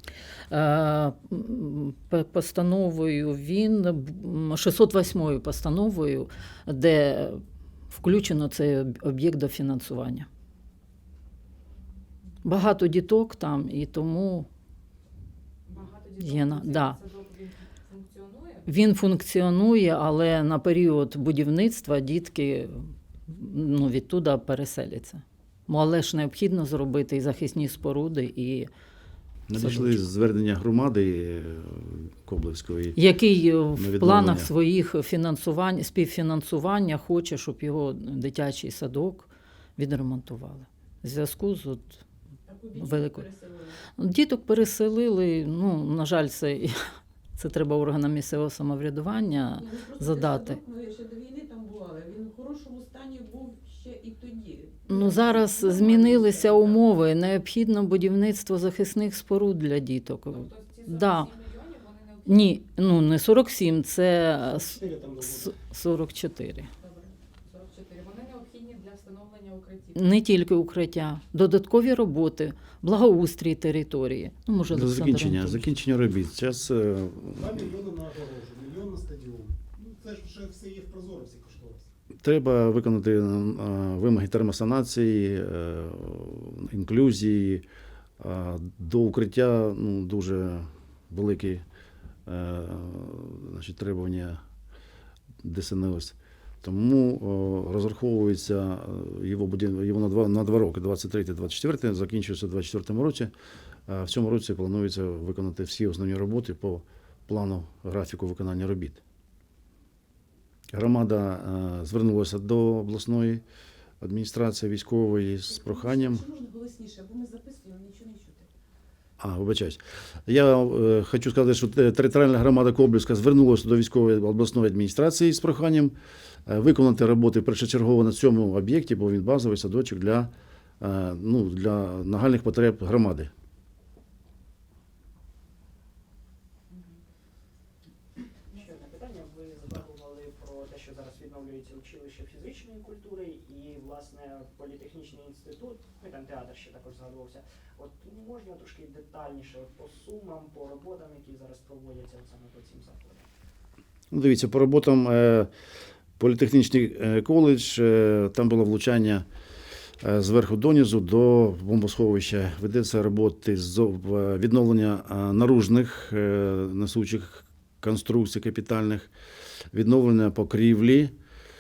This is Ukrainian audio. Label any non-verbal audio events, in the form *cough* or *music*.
Е, Постановою він м, 608 постановою, де включено цей об'єкт до фінансування. Багато діток там, і тому Багато Є на- да. садок він функціонує? він функціонує, але на період будівництва дітки ну, відтуда переселяться. Ну, Але ж необхідно зробити і захисні споруди, і Надійшли звернення громади е, Коблевської. який е, в планах своїх фінансувань, співфінансування хоче, щоб його дитячий садок відремонтували. В зв'язку з от Великою. переселили. Діток переселили. Ну, на жаль, це, *laughs* це треба органам місцевого самоврядування. Ну, задати. Ми ще до війни там бували. Він в хорошому стані був ще і тоді. Ну, зараз змінилися так. умови. Необхідно будівництво захисних споруд для діток. Тобто ці 47 Да. мільйонів вони необхідні? Ні, ну не 47, це с- Чотири там дозволи. с- 44. 44. Вони необхідні для встановлення укриттів. Не тільки укриття, додаткові роботи, благоустрій території. Ну, може, До Олександр закінчення, Анатолійович. закінчення робіт. Зараз Два мільйони на огорожу, мільйон на стадіон. Ну це ж вже все є в прозоро, всі кошториси. треба виконати е, вимоги термосанації, е, інклюзії. А До укриття ну, дуже великі е, значить, требування ДСНОС. Тому розраховується е, його, будів- його на, два, на два роки, 23-24, закінчується у 24 році. А в цьому році планується виконати всі основні роботи по плану графіку виконання робіт. Громада е, звернулася до обласної адміністрації військової з проханням. Можна голосніше, бо ми записуємо, нічого не чути. А, вибачаюсь. Я е, хочу сказати, що територіальна громада Коблівська звернулася до військової обласної адміністрації з проханням виконати роботи першочергово на цьому об'єкті, бо він базовий садочок для, е, ну, для нагальних потреб громади. Ще одне питання. Ви згадували про те, що зараз відновлюється училище фізичної культури і, власне, політехнічний інститут, ну і там театр ще також згадувався. От можна трошки детальніше по сумам, по роботам, які зараз проводяться саме по цим закладам? Ну, дивіться, по роботам е, політехнічний е, коледж, е, там було влучання е, зверху донизу до бомбосховища. Ведеться роботи з відновлення наружних несучих конструкцій капітальних, відновлення покрівлі.